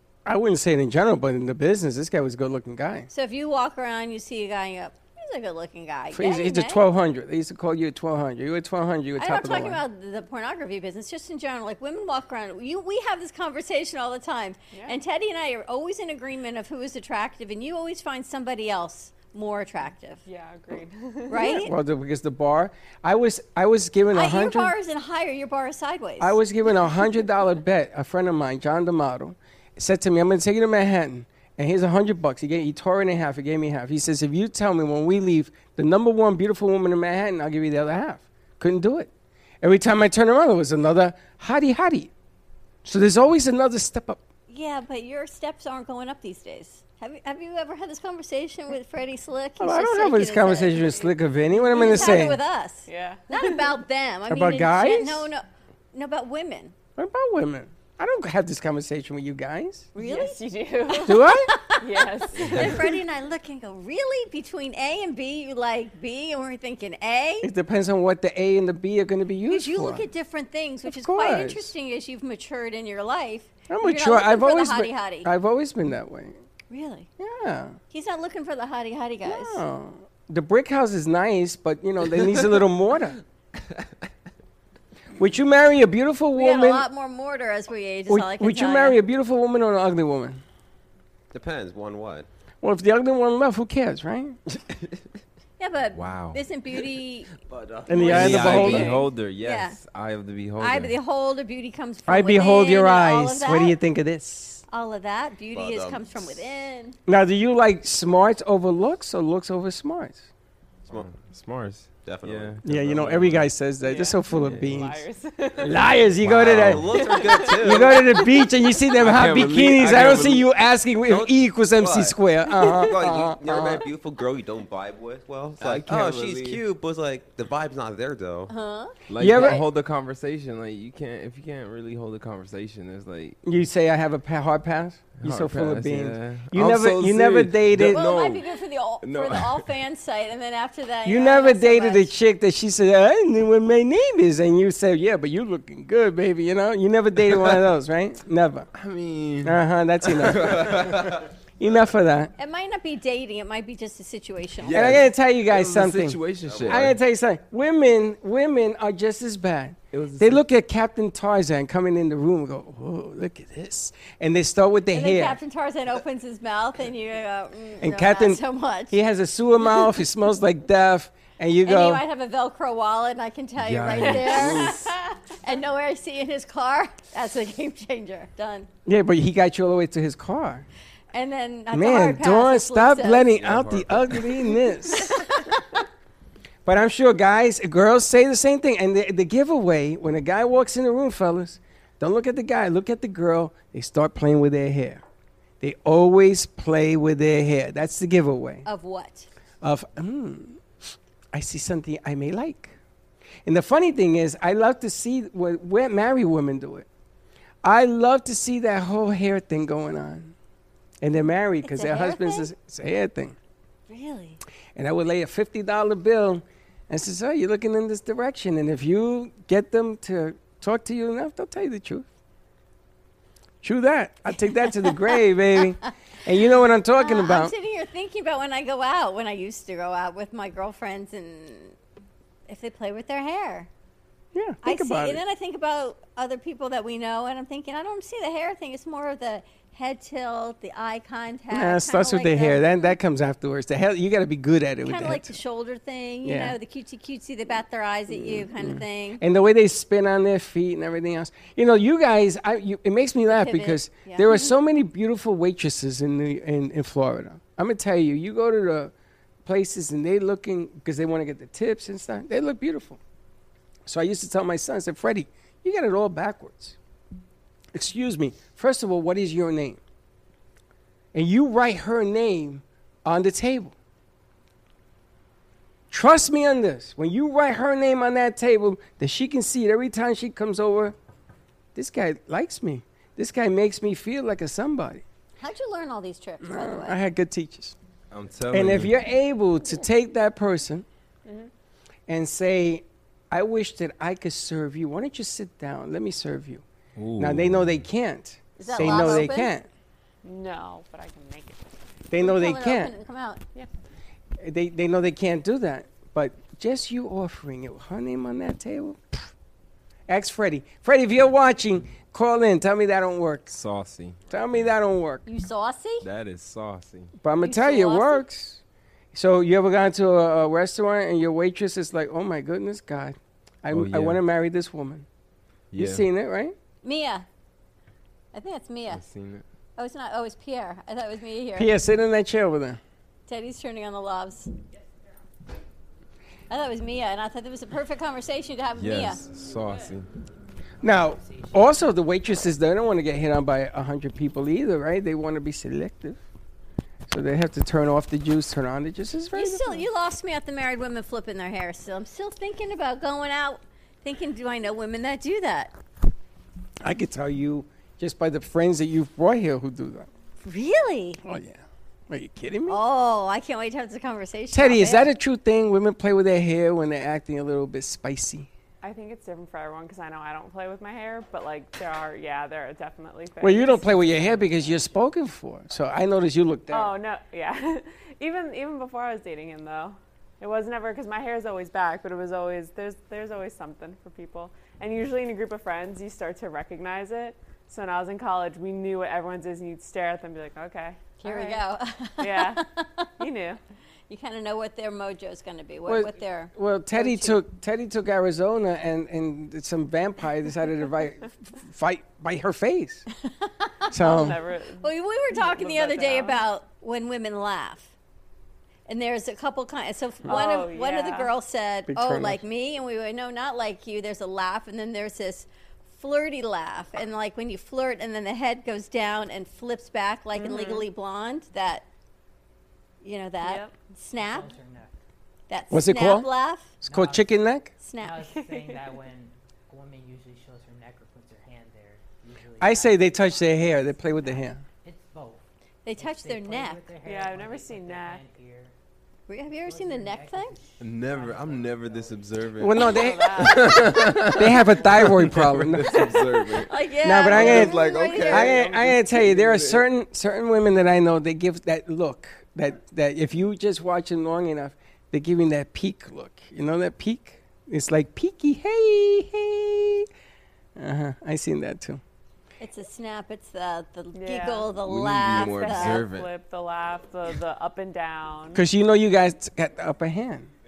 I wouldn't say it in general, but in the business, this guy was a good looking guy. So if you walk around, you see a guy, and you go, he's a good looking guy. For- He's, Yay, he's a man. twelve hundred. They used to call you a twelve hundred. You were twelve hundred, you were I'm top of not the talking line. about the pornography business, just in general. Like women walk around. You, we have this conversation all the time, Yeah. and Teddy and I are always in agreement of who is attractive, and you always find somebody else more attractive, Yeah, agreed. right? well, the, because the bar, I was, I was given a I, your hundred. bar is in higher. Your bar is sideways. I was given a hundred dollar bet. A friend of mine, John D'Amato, said to me, "I'm going to take you to Manhattan, and here's a hundred bucks." He gave, he tore it in half. He gave me half. He says, "If you tell me when we leave, the number one beautiful woman in Manhattan, I'll give you the other half." Couldn't do it. Every time I turned around, there was another hottie hottie. So there's always another step up. Yeah, but your steps aren't going up these days. Have you, have you ever had this conversation with Freddie Slick? Oh, He's I just don't have shaking this his head. conversation with Slick or Vinny. What am I He's going to having say it with us. yeah. Not about them. I About mean, in gen- guys? no, no, no, about women. What about women? I don't have this conversation with you guys. Really? Yes, you do. Do I? yes. And Freddie and I look and go, really? Between A and B, you like B, and we're thinking A? it depends on what the A and the B are going to be used Because you for. look at different things, which Of is quite course. interesting as you've matured in your life. I'm You're not mature. looking I've for the always hottie been. hottie. I've always been that way. Really? Yeah. He's not looking for the hottie hottie guys. No. The brick house is nice, but you know, they needs a little mortar. Would you marry a beautiful We got a woman? lot more mortar as we age. Is would all I can would you tell marry a beautiful woman or an ugly woman? Depends. One what? Well, if the ugly one left, who cares, right? Yeah, but Wow. isn't beauty But, uh, In the eye of the The eye of the beholder. beholder. Yes, eye of the beholder. I behold a beauty comes from I behold your within and all of eyes. What do that. you think of this? All of that beauty But, is um, comes from within. Now, do you like smarts over looks or looks over smarts? Sm- Smarts. Definitely. Yeah, Yeah. you know, every guy says that. Yeah. They're so full of Uh, Yeah. beans. Liars. Liars. You go to The the Oh, looks are good too. you go to the beach and you see them hot can't believe- bikinis. I I, don't can't see you asking if Don't- E equals MC What? square. Uh-huh, Bro, uh-huh, you never uh-huh. met a beautiful girl you don't vibe with. Well, it's I like, oh, can't she's believe- cute, but it's like the vibe's not there though. Huh? Like You you ever- can't hold the conversation. Like you can't if you can't really hold the conversation. It's like You say I have a pa- hard pass. You're so hard full of pass, beans. yeah. You I'm never, so you never serious. dated, Well, it No. might be good for the all No. for the all fan site, and then after that, you know, I don't never know so dated a much. chick that she said I knew what my name is, and you said yeah, but you looking good, baby. You know, you never dated one of those, right? Never. I mean, Uh huh. That's enough. enough of that. It might not be dating; it might be just a situational. Yeah. And I gotta tell you guys something. Situation shit. I gotta tell you something. Women, women are just as bad. It was the They same- look at Captain Tarzan coming in the room and go, "Whoa, look at this!" And they start with the And then hair. Captain Tarzan opens his mouth, and you go, mm, And no, Captain- not so much. he has a sewer mouth. he smells like death. And you and go, he might have a Velcro wallet, and I can tell you right there. and no AC in his car. That's a game changer. Done. Yeah, but he got you all the way to his car. And then that's a Man, hard pass, Dawn, as Luke stop says. letting Yeah, out the hard ugliness. but I'm sure guys, girls say the same thing. And the, the giveaway, when a guy walks in the room, fellas, don't look at the guy, look at the girl. They start playing with their hair. They always play with their hair. That's the giveaway of what? of, mm, I see something I may like. And the funny thing is, I love to see where, where married women do it. I love to see that whole hair thing going on. And they're married because It's a their hair husbands thing? is it's a hair thing. Really? And I would lay a fifty dollar bill and says, Oh, you're looking in this direction. And if you get them to talk to you enough, they'll tell you the truth. True that. I take that to the grave, baby. And you know what I'm talking Uh, I'm about. sitting here thinking about when I go out, when I used to go out with my girlfriends, and if they play with their hair. yeah, I think see, about and it. then I think about other people that we know, and I'm thinking, I don't see the hair thing. It's more of the head tilt, the eye contact. Nah, it starts with the hair. Then that comes afterwards. The hell, you got to be good at it. With Kind the of like head the tilt. shoulder thing, you Yeah. Mm-hmm. know, the cutesy cutesy, they bat their eyes at you, kind of thing. and the way they spin on their feet and everything else. You know, you guys, I, you, it makes me laugh pivot, because yeah. Mm-hmm. there are so many beautiful waitresses in the in, in Florida. I'm gonna tell you, you go to the places and they looking because they want to get the tips and stuff. They look beautiful. So I used to tell my son, I said, Freddie, you got it all backwards. Excuse me. First of all, what is your name? And you write her name on the table. Trust me on this. When you write her name on that table, that she can see it every time she comes over. This guy likes me. This guy makes me feel like a somebody. How'd you learn all these tricks, by the way? I had good teachers. I'm telling And you. if you're able to take that person Mm-hmm. and say, I wish that I could serve you, why don't you sit down? Let me serve you. Now they know they can't. Is that they lob know they open? can't. No, but I can make it. They know they Come and open can't. it and Come out. Yeah. They, they know they can't do that. But just you offering it, with her name on that table. Ask Freddie. Freddie, if you're watching, call in. Tell me that don't work. saucy. Tell me that don't work. You saucy? That is saucy. But I'm gonna You tell you, saucy? it works. So you ever gone to a, a restaurant and your waitress is like, "Oh my goodness, God, I, Oh, yeah. I want to marry this woman." Yeah. You've seen it, right? Mia. I think that's Mia. I've seen it. Oh, it's not. Oh, it's Pierre. I thought it was Mia here. Pierre, sit in that chair over there. Teddy's turning on the lobs. I thought it was Mia, and I thought it was a perfect conversation to have with Yes, saucy. Now, also the waitresses, they don't want to get hit on by a hundred people either, right? They want to be selective, so they have to turn off the juice, turn on the juice. It's Mia. very You still, different. you lost me at the married women flipping their hair. Still, I'm still thinking about going out, thinking, do I know women that do that? I could tell you just by the friends that you've brought here who do that. Really? Oh yeah, are you kidding me? Oh, I can't wait to have this conversation. Teddy, off is that air. a true thing? Women play with their hair when they're acting a little bit spicy. I think it's different for everyone because I know I don't play with my hair, but like there are, yeah, there are definitely things. Well, you don't play with your hair because you're spoken for. So I noticed you looked down. Oh no, yeah. even even before I was dating him though, it was never because my hair is always back, but it was always there's there's always something for people, and usually in a group of friends you start to recognize it. So when I was in college, we knew what everyone's is, and you'd stare at them, and be like, okay, Here we all right. go. yeah, you knew. you kind of know what their mojo is going to be. What, Well, what their Well, Teddy Oh, shoot. took Teddy took Arizona, and, and some vampire decided to fight fight bite her face. So um, Never. Well, we were talking the Love other that day now. about when women laugh. And there's a couple kinds. So if one Oh, of one of the yeah. girls said, Big "Oh, turn-off. like me," and we went, "No, not like you." There's a laugh, and then there's this flirty laugh, and like when you flirt, and then the head goes down and flips back, like Mm-hmm. in Legally Blonde, that you know that Yep. snap, that What's it snap called? laugh, it's called chicken neck. I snap. was saying that when a woman usually shows her neck or puts her hand there, usually I that- say they touch their hair. They play with their hair. it's both. They It's touch they their play neck. with their hair, Yeah, I've or never they seen put their neck. hand here. Have you ever Plus seen the their neck is thing? a Never. I'm never this observant. Well, no, they they have a thyroid problem. No, observant. Like, yeah. but I there's ain't- Like, one right okay. there. I ain't, I ain't tell you. There are Right. certain certain women that I know. They give that look that that if you just watch them long enough, they're giving that peak look. You know that peak? It's like peaky. Hey, hey. Uh huh. I seen that too. It's a snap. It's the the Yeah. giggle, the We need to be laugh. uh, more The the- hair Observant. flip, the laugh, the the up and down. Because you know you guys t- got the upper hand.